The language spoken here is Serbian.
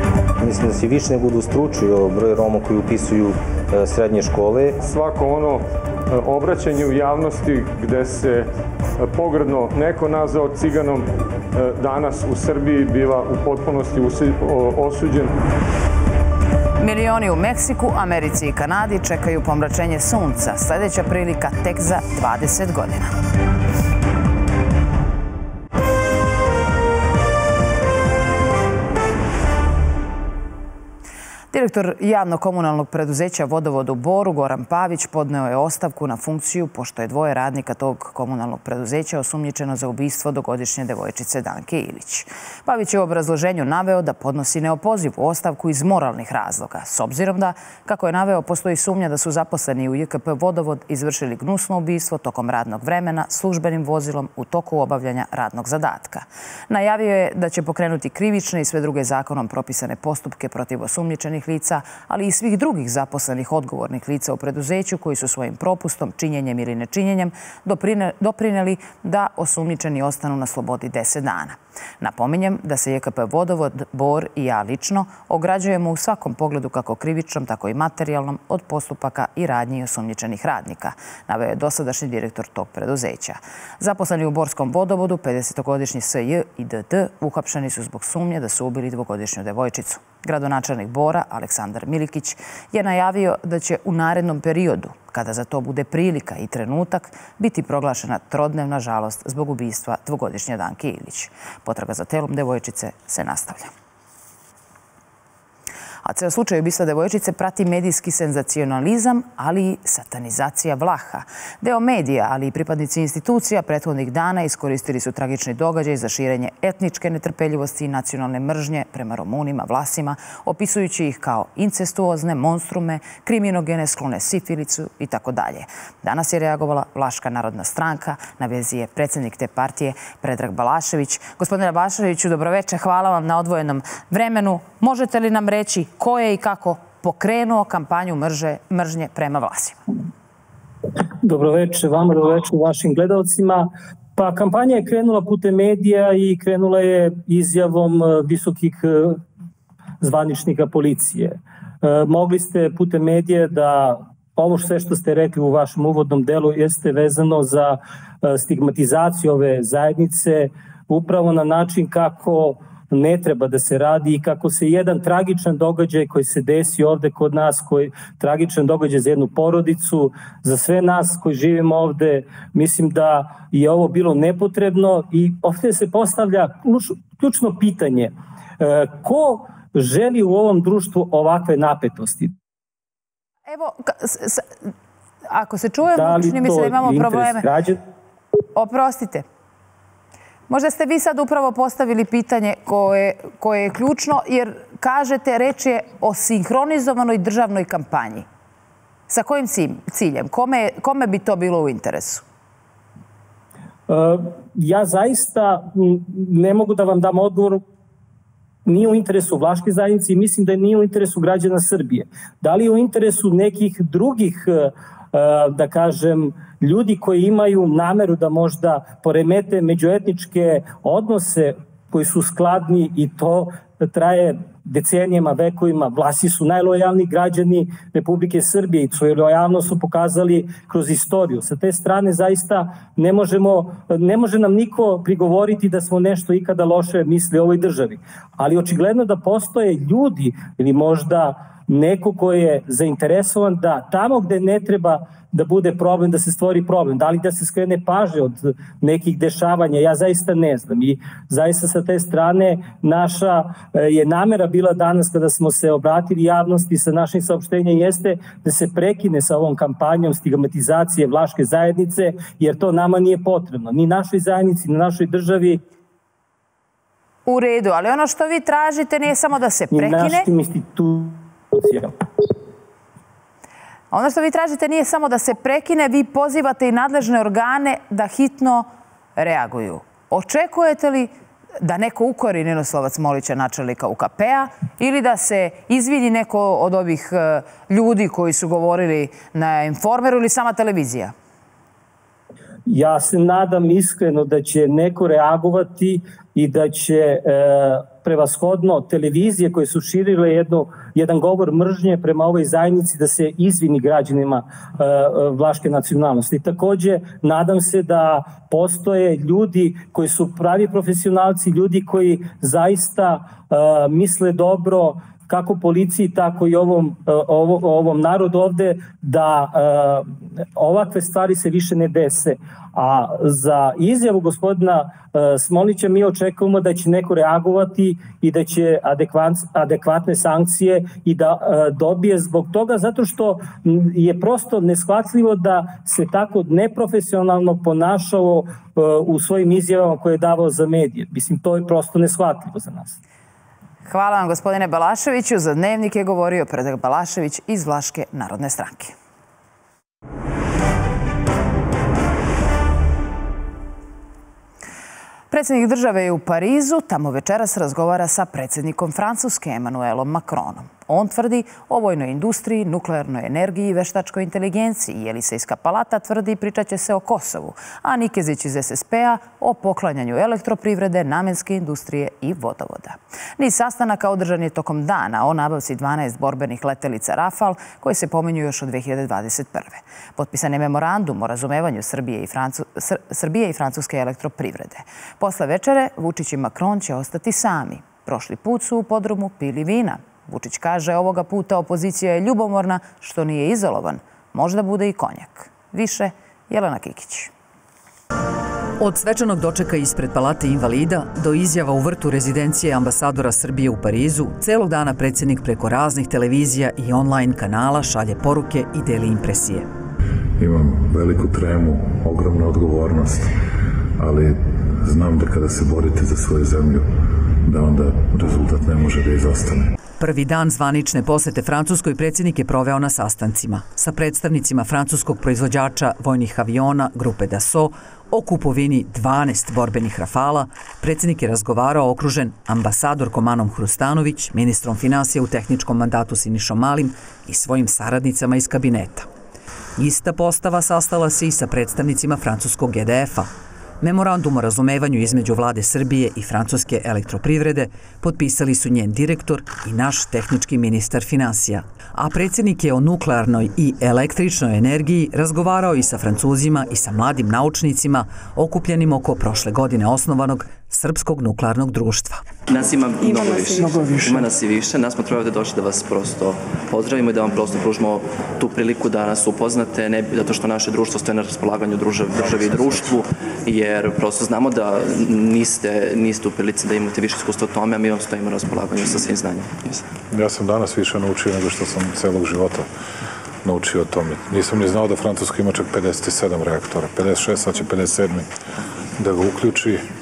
Mislim da se više nego udostručio broj Roma koji upisuju e, srednje škole. Svako ono e, obraćanje u javnosti gde se e, pogrdno neko nazvao ciganom danas u Srbiji biva u potpunosti osuđen. Milioni u Meksiku, Americi i Kanadi čekaju pomračenje sunca. Sledeća prilika tek za 20 godina. Direktor javno-komunalnog preduzeća Vodovod u Boru, Goran Pavić, podneo je ostavku na funkciju pošto je dvoje radnika tog komunalnog preduzeća osumnjičeno za ubistvo dogodišnje devojčice Danke Ilić. Pavić je u obrazloženju naveo da podnosi neopozivu ostavku iz moralnih razloga, s obzirom da, kako je naveo, postoji sumnja da su zaposleni u JKP Vodovod izvršili gnusno ubistvo tokom radnog vremena službenim vozilom u toku obavljanja radnog zadatka. Najavio je da će pokrenuti krivične i sve druge zakonom propisane postupke protiv osumnjičenih lica, ali i svih drugih zaposlenih odgovornih lica u preduzeću koji su svojim propustom, činjenjem ili nečinjenjem doprineli da osumnjičeni ostanu na slobodi 10 dana. Napominjem da se JKP Vodovod, Bor i ja lično ograđujemo u svakom pogledu kako krivičnom, tako i materijalnom od postupaka i radnji osumnjičenih radnika, naveo je dosadašnji direktor tog preduzeća. Zaposleni u Borskom vodovodu, 50-godišnji SJ i DD, uhapšeni su zbog sumnje da su ubili dvogodišnju devojčicu. Gradonačelnik Bora, Aleksandar Milikić, je najavio da će u narednom periodu, kada za to bude prilika i trenutak, biti proglašena trodnevna žalost zbog ubistva dvogodišnje Danke Ilić. Potraga za telom devojčice se nastavlja. A ceo slučaj ubistva devojčice prati medijski senzacionalizam, ali i satanizacija Vlaha. Deo medija, ali i pripadnici institucija prethodnih dana iskoristili su tragični događaj za širenje etničke netrpeljivosti i nacionalne mržnje prema Romunima, Vlasima, opisujući ih kao incestuozne, monstrume, kriminogene, sklone sifilicu i tako dalje. Danas je reagovala Vlaška narodna stranka, na vezi je predsednik te partije Predrag Balašević. Gospodine Balaševiću, dobroveče, hvala vam na odvojenom vremenu. Možete li nam reći ko je i kako pokrenuo kampanju mrže, mržnje prema Vlasima? Dobroveče vama, dobroveče vašim gledalcima. Pa kampanja je krenula putem medija i krenula je izjavom visokih zvaničnika policije. Mogli ste putem medija da ovo sve što ste rekli u vašem uvodnom delu jeste vezano za stigmatizaciju ove zajednice upravo na način kako ne treba da se radi i kako se jedan tragičan događaj koji se desi ovde kod nas, koji tragičan događaj za jednu porodicu, za sve nas koji živimo ovde, mislim da je ovo bilo nepotrebno i ovde se postavlja ključno pitanje ko želi u ovom društvu ovakve napetosti? Evo, ako se čujemo, da čini mi se da imamo probleme. Građan? Oprostite. Možda ste vi sad upravo postavili pitanje koje, koje je ključno, jer kažete, reč je o sinhronizovanoj državnoj kampanji. Sa kojim ciljem? Kome, kome bi to bilo u interesu? Ja zaista ne mogu da vam dam odgovor nije u interesu Vlaške zajednice i mislim da nije u interesu građana Srbije. Da li je u interesu nekih drugih, da kažem, ljudi koji imaju nameru da možda poremete međuetničke odnose koji su skladni i to traje decenijama, vekovima. Vlasi su najlojalniji građani Republike Srbije i svoju lojalnost su pokazali kroz istoriju. Sa te strane zaista ne, možemo, ne može nam niko prigovoriti da smo nešto ikada loše misli o ovoj državi. Ali očigledno da postoje ljudi ili možda neko ko je zainteresovan da tamo gde ne treba da bude problem, da se stvori problem. Da li da se skrene paže od nekih dešavanja, ja zaista ne znam. I zaista sa te strane naša je namera bila danas kada smo se obratili javnosti sa našim saopštenjem jeste da se prekine sa ovom kampanjom stigmatizacije vlaške zajednice, jer to nama nije potrebno. Ni našoj zajednici, ni našoj državi, U redu, ali ono što vi tražite nije samo da se prekine. I našim institucijama. Ono što vi tražite nije samo da se prekine, vi pozivate i nadležne organe da hitno reaguju. Očekujete li da neko ukori Ninoslavac Molića, načelnika UKP-a, ili da se izvini neko od ovih e, ljudi koji su govorili na Informeru ili sama televizija? Ja se nadam iskreno da će neko reagovati i da će e, prevashodno televizije koje su širile jedno, jedan govor mržnje prema ovoj zajednici da se izvini građanima e, vlaške nacionalnosti. Takođe, nadam se da postoje ljudi koji su pravi profesionalci, ljudi koji zaista e, misle dobro kako policiji, tako i ovom, e, ovom, ovom narodu ovde, da e, ovakve stvari se više ne dese. A za izjavu gospodina e, Smolića mi očekujemo da će neko reagovati i da će adekvat, adekvatne sankcije i da dobije zbog toga, zato što je prosto neshvatljivo da se tako neprofesionalno ponašao u svojim izjavama koje je davao za medije. Mislim, to je prosto neshvatljivo za nas. Hvala vam gospodine Balaševiću. Za dnevnik je govorio Predrag Balašević iz Vlaške narodne stranke. Predsednik države je u Parizu, tamo večeras razgovara sa predsednikom Francuske Emanuelom Macronom. On tvrdi o vojnoj industriji, nuklearnoj energiji i veštačkoj inteligenciji. Jelisejska palata tvrdi pričaće se o Kosovu, a Nikezić iz SSP-a o poklanjanju elektroprivrede, namenske industrije i vodovoda. Niz sastanaka održan je tokom dana o nabavci 12 borbenih letelica Rafal, koje se pomenju još od 2021. Potpisan je memorandum o razumevanju Srbije i, Francu... Srbije i francuske elektroprivrede. Posle večere Vučić i Macron će ostati sami. Prošli put su u podrumu pili vina, Vučić kaže ovoga puta opozicija je ljubomorna što nije izolovan. Možda bude i konjak. Više Jelena Kikić. Od svečanog dočeka ispred Palate invalida do izjava u vrtu rezidencije ambasadora Srbije u Parizu, celog dana predsjednik preko raznih televizija i online kanala šalje poruke i deli impresije. Imam veliku tremu, ogromnu odgovornost, ali znam da kada se borite za svoju zemlju, da onda rezultat ne može da izostane. Prvi dan zvanične posete Francuskoj predsjednik je proveo na sastancima sa predstavnicima francuskog proizvođača vojnih aviona grupe Dassault o kupovini 12 borbenih rafala. Predsjednik je razgovarao okružen ambasadorkom Anom Hrustanović, ministrom financija u tehničkom mandatu Sinišom Malim i svojim saradnicama iz kabineta. Ista postava sastala se i sa predstavnicima francuskog GDF-a, Memorandum o razumevanju između vlade Srbije i francuske elektroprivrede potpisali su njen direktor i naš tehnički ministar financija. A predsjednik je o nuklearnoj i električnoj energiji razgovarao i sa francuzima i sa mladim naučnicima okupljenim oko prošle godine osnovanog Srpskog nuklearnog društva. Nas ima, mnogo, više. mnogo više. Ima nas i više. Nas smo trebali da došli da vas prosto pozdravimo i da vam prosto pružimo tu priliku da nas upoznate, ne zato što naše društvo stoje na raspolaganju družavi, državi i društvu, jer prosto znamo da niste, niste u prilici da imate više iskustva o tome, a mi vam stojimo na raspolaganju sa svim znanjem. Ja sam danas više naučio nego što sam celog života naučio o tome. Nisam ni znao da Francuska ima čak 57 reaktora, 56, sad će 57 da ga uključi